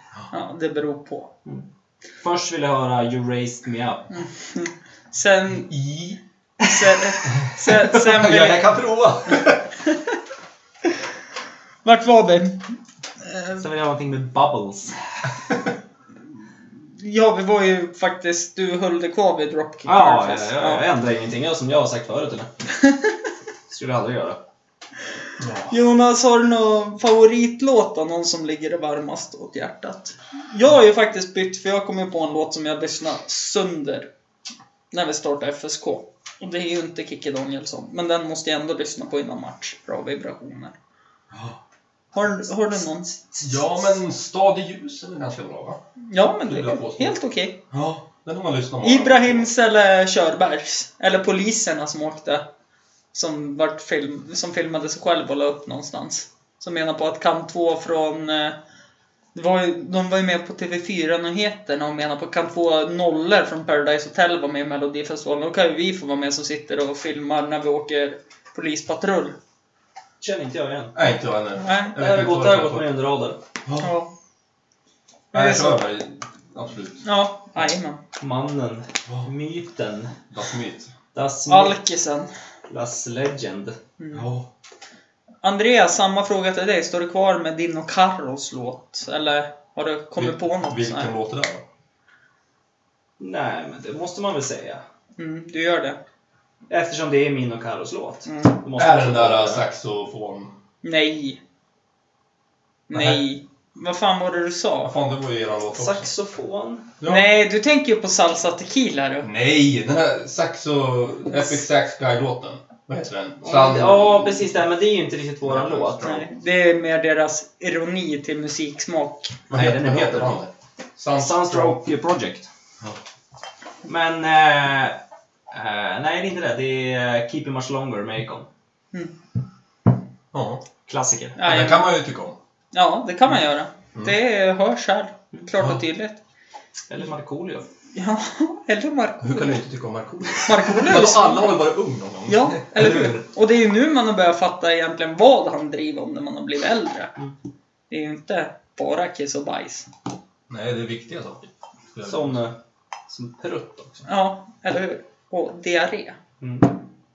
Ja, det beror på. Först vill jag höra You Raised Me Up. Sen, I... sen, sen, sen vill jag... kan prova! Vart var vi? Eh, Sen vill jag ha någonting med Bubbles. Ja, vi var ju faktiskt... Du höll dig kvar vid Dropkick Ah, Ja, jag, Murphys. jag, jag ändrar ingenting. Jag, som jag har sagt förut eller? Skulle jag aldrig göra. Jonas, alltså, har du någon favoritlåt då? Någon som ligger det varmast åt hjärtat? Jag har ju faktiskt bytt, för jag kom ju på en låt som jag lyssnade sönder när vi startade FSK. Och det är ju inte Kikki Danielsson, men den måste jag ändå lyssna på innan match. Bra vibrationer. Har, har du någon? Ja, men Stad i ljus är väl ganska bra va? Ja, men det Skulle jag är påstå. helt okej. Ja, den har man lyssnat på. Ibrahims eller Körbergs? Eller poliserna som åkte, som, vart film, som filmade sig själv och la upp någonstans. Som menar på att kan två från... eh, Det var ju, de var ju med på TV4-nyheterna och menar på kan två nollor från Paradise Hotel vara med i Melodifestivalen. Då kan ju vi få vara med som sitter och filmar när vi åker polispatrull. Känner inte jag igen. Nej, inte jag heller. Nej, Jag vet Det här har inte gått, vad det här det har gått var. med under radarn. Ja. Nej, Körberg. Absolut. Ja, jajamän. Mannen, myten, Das Myth. Das Myth, Alkisen. Das Legend. Ja. Andreas, samma fråga till dig. Står du kvar med din och Carros låt? Eller har du kommit på något? sånt Vilken här? låt är det då? Nej, men det måste man väl säga. Mm, du gör det. Eftersom det är min och Carros låt. Mm. Då måste Är man det den säga där eh, det. äh, saxofon... Nej. Nej. Nej. Vad fan var det du Ja, sa? fan, det var ju eran låt också. Saxofon. Ja. Nej, du tänker ju på Salsa Tequila du. Nej, den här saxo... Epic Sax Guy-låten. Vad heter den? Ja, precis. Det, här, men det är ju inte riktigt våran Nej, låt. Strong. Nej, det är mer deras ironi till musiksmak. Vad Nej, heter, den är vad heter bättre. han? Sun- Sunstroke Project. Ja. Men... eh, eh, nej, det är inte det. Det är eh, Keep It Much Longer med Akon. Ja, Klassiker. Ja, den kan man ju tycka om. ja, det kan man göra. Mm. Det hörs här. Klart och tydligt. Eller Markoolio. Ja, eller Marko- Hur kan du inte tycka om Markoolio? Markoolio. Vadå, alla har väl varit ung någon gång? Ja, eller hur? Och det är ju nu man har börjat fatta egentligen vad han driver om när man har blivit äldre. Mm. Det är ju inte bara kiss och bajs. Nej, det är viktiga saker. Skulle jag- Som, eh, som prutt också. Ja, eller hur? Och diarré. Mm.